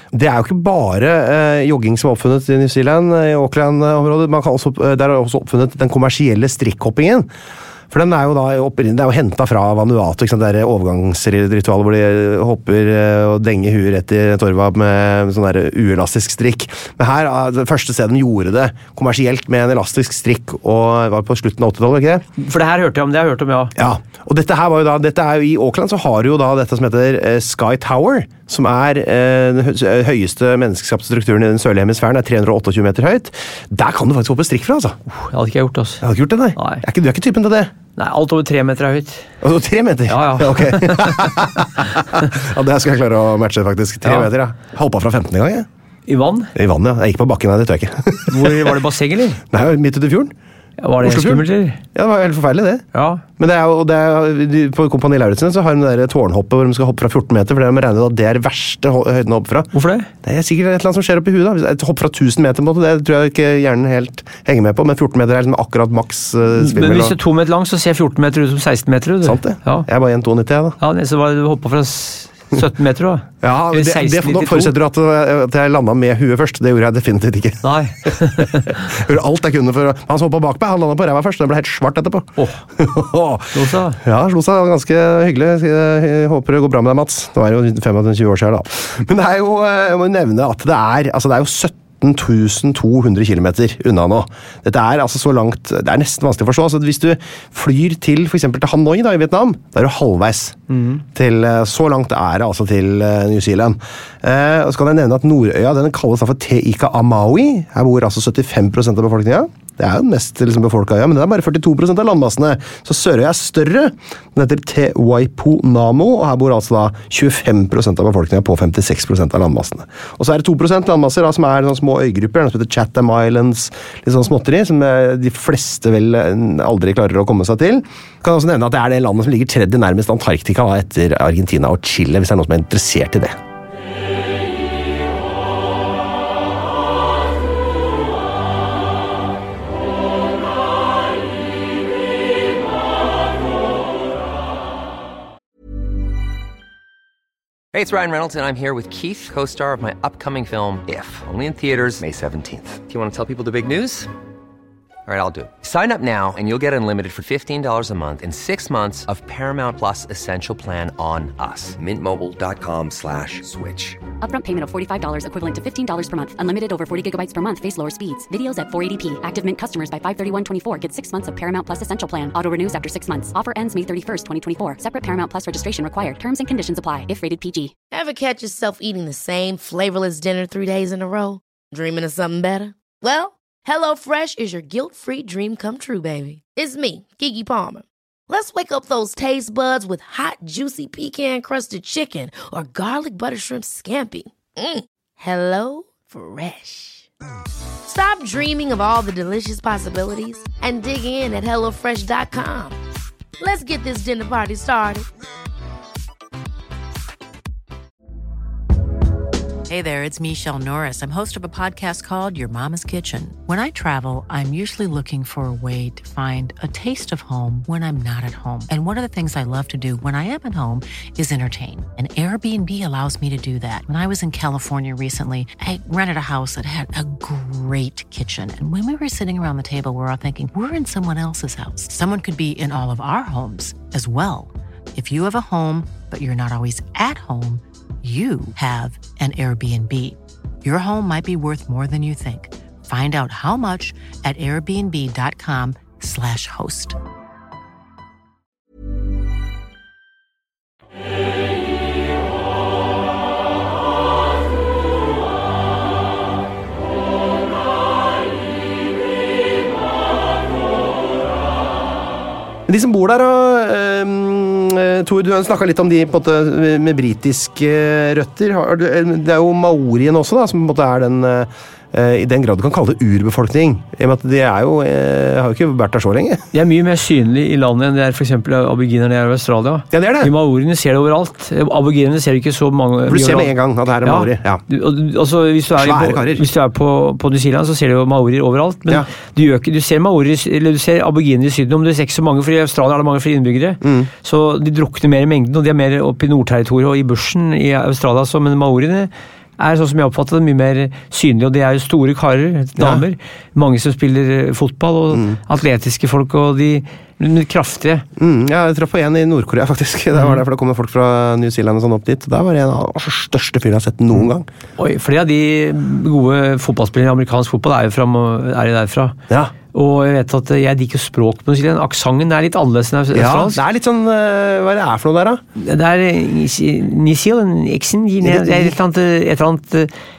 Det er jo ikke bare eh, jogging som er oppfunnet i New Zealand, eh, i Auckland-området. Man kan også, eh, Der er også oppfunnet den kommersielle strikkhoppingen. For den er jo da opprinnelig, det er jo henta fra Vanuatu, ikke sant? det der overgangsritualet hvor de hopper eh, og denger huet rett i torva med sånn der uelastisk strikk. Men her, ah, det første stedet de gjorde det kommersielt med en elastisk strikk, og var på slutten av 80-tallet, var det ikke det? For det her hørte jeg om, det har jeg hørt om, ja. Ja, og dette her var jo da, dette er jo I Auckland så har du jo da dette som heter eh, Sky Tower, som er eh, den hø- høyeste menneskeskapte strukturen i den sørlige hemisfæren. er 328 meter høyt. Der kan du faktisk hoppe strikk fra, altså. Jeg Det hadde ikke jeg gjort, altså. hadde ikke gjort det, nei. Nei. Er ikke, du er ikke typen til det? Nei, alt over tre meter er høyt. Altså, tre meter? Ja, ja. ok. ja, det skal jeg klare å matche, faktisk. Tre Ja. meter, ja. Jeg hoppa fra 15 en gang, jeg. I vann? I vannet, ja. Jeg gikk på bakken, nei, det tør jeg ikke. Hvor var det basseng, eller? nei, midt ute i fjorden. Var det Oslofjorden. skummelt, eller? Ja, det var helt forferdelig, det. Ja. Men det er jo, det er, de- på Kompani Lauritzen så har de det der tårnhoppet hvor de skal hoppe fra 14 meter, for det de regner at det er det verste ho- høyden å hoppe fra. Hvorfor det? Det er sikkert et eller annet som skjer oppi huet. da. Hvis- Et hopp fra 1000 meter, på en måte, det tror jeg ikke hjernen helt henger med på, men 14 meter er liksom akkurat maks uh, Men svimmel. hvis og- du er to meter lang, så ser 14 meter ut som 16 meter. Du. Sant det? Ja. Jeg er bare 1,92, jeg, da. Ja, det- så var det du hoppa fra s- 17 meter, da? Ja, Eller det, det, 16,92. nå forutsetter du at, eh, at jeg landa med huet først. Det gjorde jeg definitivt ikke. Nei. Jeg Gjorde alt jeg kunne for å- Han som hoppa bak meg, han landa på ræva først. Det ble helt svart etterpå. Slo seg. Ja, slo seg ganske hyggelig. Jeg håper det går bra med deg, Mats. Nå er det jo 25 år siden, da. Men det er jo, eh, jeg må jo nevne at det er, altså det er jo 17 200 km unna nå. Dette er altså så langt Det er nesten vanskelig å forstå. Så hvis du flyr til for eksempel til Hanoi da, i Vietnam, da er du halvveis. Til, eh, så langt er det altså til eh, New Zealand. Eh, og så kan jeg nevne at Nordøya den kalles da for Teika Amaui. Her bor altså 75 av befolkninga. Det er jo den mest liksom, befolka øya, men den er bare 42 av landmassene. Så Sørøya er større. Den heter Te Waipunamo, og her bor altså da 25 av befolkninga på 56 av landmassene. Og så er det 2 landmasser da, som er sånne små øygrupper, noe som heter Chatham Islands, litt sånn småtteri, som eh, de fleste vel eh, aldri klarer å komme seg til. Kan også nevne at det er det landet som ligger tredje nærmest Antarktika, da, etter Argentina og Chile, hvis det er noen som er interessert i det. Hey, it's Ryan Reynolds, and I'm here with Keith, co star of my upcoming film, If, only in theaters, May 17th. Do you want to tell people the big news? All right, I'll do. it. Sign up now and you'll get unlimited for $15 a month in six months of Paramount Plus Essential Plan on us. Mintmobile.com slash switch. Upfront payment of $45 equivalent to $15 per month. Unlimited over 40 gigabytes per month. Face lower speeds. Videos at 480p. Active Mint customers by 531.24 get six months of Paramount Plus Essential Plan. Auto renews after six months. Offer ends May 31st, 2024. Separate Paramount Plus registration required. Terms and conditions apply if rated PG. Ever catch yourself eating the same flavorless dinner three days in a row? Dreaming of something better? Well, HelloFresh is your guilt free dream come true, baby. It's me, Kiki Palmer. Let's wake up those taste buds with hot, juicy pecan crusted chicken or garlic butter shrimp scampi. Mm. Hello Fresh. Stop dreaming of all the delicious possibilities and dig in at HelloFresh.com. Let's get this dinner party started. Hey there, it's Michelle Norris. I'm host of a podcast called Your Mama's Kitchen. When I travel, I'm usually looking for a way to find a taste of home when I'm not at home. And one of the things I love to do when I am at home is entertain. And Airbnb allows me to do that. When I was in California recently, I rented a house that had a great kitchen. And when we were sitting around the table, we're all thinking, we're in someone else's house. Someone could be in all of our homes as well. If you have a home, but you're not always at home, you have an Airbnb. Your home might be worth more than you think. Find out how much at airbnb.com/slash host. Men De som bor der, og øhm, øh, Tor, du snakka litt om de på en måte, med britiske røtter. Har du- øh, Det er jo maorien også, da, som på en måte er den øh, øh, I den grad du kan kalle det urbefolkning. I og med at de er jo, øh, har jo ikke vært der så lenge. De er mye mer synlige i landet enn de er for eksempel eh, aboriginerne i Australia. Ja, det er det. De maoriene ser det overalt. Eh, Aboriginerne ser ikke så mange For du ser med en gang at her er maori. Ja. Du- og du- altså, hvis du er, Svære i- karer. Hvis du er på, på New Zealand, så ser du jo maorier overalt. Men Ja. du, gjør ikke, du ser maorier, i Sy- eller du ser aboriginer i Syden, men du ser ikke så mange, for i Australia er det mange flere innbyggere. Mm. Så de drukner mer i mengden, og de er mer oppe i nordterritoriet og i bushen i Australia. Så, men maoriene er sånn som jeg oppfatter det, mye mer synlige. Og de er jo store karer, damer. Mange som spiller eh, fotball, og atletiske folk, og de men kraftige. Mm, ja, jeg traff på en i Nord-Korea, faktisk. Der var det, for det kommer folk fra New Zealand og sånn opp dit. Der var det en av de største fyren jeg har sett Mm. noen gang. Oi, flere av de gode fotballspillerne i amerikansk fotball er jo fra, er jo derfra. Ja. Og jeg vet at eh, jeg liker jo språk på New Zealand. Aksenten er litt annerledes enn ja, australsk. Det er litt sånn eh, Hva er det er for noe der, da? Det er eh, Nisi- New Zealand, Iksen, Gine- det er et eller annet, eh, et eller annet eh,